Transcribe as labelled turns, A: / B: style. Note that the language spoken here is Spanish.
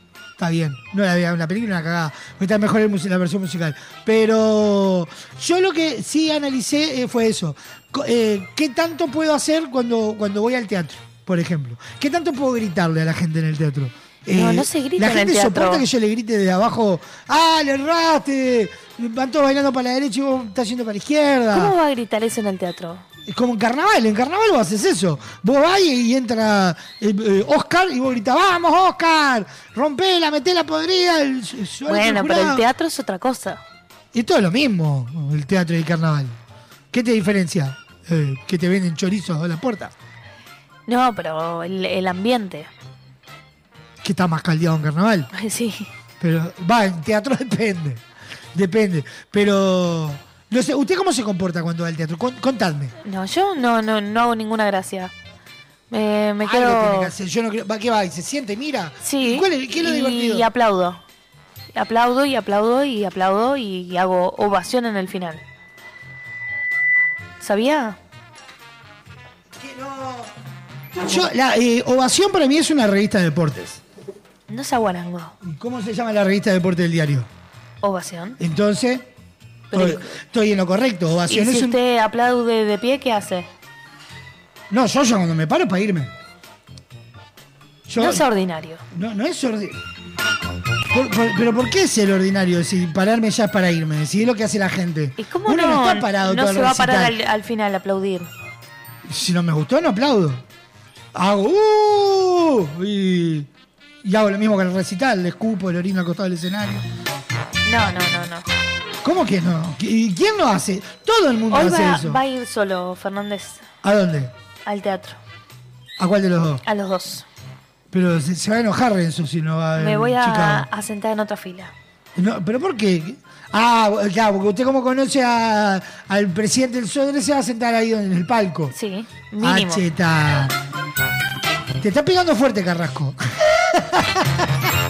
A: Está bien. No la vean, la película es una cagada. porque Está mejor el mus- la versión musical. Pero yo lo que sí analicé eh, fue eso. Co- eh, ¿Qué tanto puedo hacer cuando, cuando voy al teatro, por ejemplo? ¿Qué tanto puedo gritarle a la gente en el teatro? Eh,
B: No, no se
A: La
B: grita en el
A: gente
B: teatro.
A: soporta que yo le grite de abajo, ¡ah, le erraste! Van todos bailando para la derecha y vos estás yendo para la izquierda.
B: ¿Cómo va a gritar eso en el teatro?
A: Es Como en carnaval, en carnaval vos haces eso. Vos vas y, y entra eh, eh, Oscar y vos gritas, vamos Oscar, rompela, metela podrida. el- su- su-
B: Bueno, pero
A: jurado".
B: el teatro es otra cosa.
A: Y todo lo mismo, el teatro y el carnaval. ¿Qué te diferencia? Eh, que te venden chorizos a la puerta.
B: No, pero el, el ambiente.
A: Que está más caldeado en carnaval.
B: Sí.
A: Pero va, en teatro depende. Depende. Pero, no sé, ¿usted cómo se comporta cuando va al teatro? Con- contadme.
B: No, yo no, no, no hago ninguna gracia. Eh, Me, me
A: Algo tiene
B: quedo.
A: que hacer, Yo no creo- ¿va, ¿Qué va? ¿Y se siente y mira?
B: Sí.
A: ¿Y cuál es- ¿Qué es lo
B: y
A: divertido?
B: aplaudo. Aplaudo y aplaudo y aplaudo y hago ovación en el final. ¿Sabía?
A: Yo, la, eh, Ovación para mí es una revista de deportes.
B: No es aguarango.
A: ¿Cómo se llama la revista de deportes del diario?
B: Ovación.
A: Entonces,
B: Pero-
A: estoy, estoy en lo correcto.
B: Y
A: Ovación es
B: si
A: un...
B: usted aplaude de pie, ¿qué hace?
A: No, yo ya cuando me paro para irme. Yo,
B: No es ordinario.
A: no, no es ordinario. pero ¿por qué es el ordinario? Si pararme ya es para irme. Si es lo que hace la gente.
B: ¿Y cómo
A: Uno
B: no,
A: está parado
B: no
A: todo el
B: se va a parar
A: recital.
B: al, al final a aplaudir?
A: Si no me gustó, no aplaudo. Hago "Uh", y, y hago lo mismo que en el recital. Le escupo, le orino al costado del escenario.
B: No, no, no, no.
A: ¿Cómo que no? ¿Y quién lo hace? Todo el mundo
B: Hoy
A: hace
B: va,
A: eso.
B: va a ir solo Fernández
A: ¿A dónde?
B: al teatro,
A: ¿A cuál de los dos?
B: a los dos.
A: Pero se, se va a enojar Renzo si no va a
B: Me voy a,
A: Chicago.
B: a sentar en otra fila.
A: No, ¿Pero por qué? Ah, claro, porque usted como conoce a- al presidente del Sodre se va a sentar ahí en el palco.
B: Sí,
A: Ah,
B: mínimo.
A: cheta. Te está pegando fuerte, Carrasco.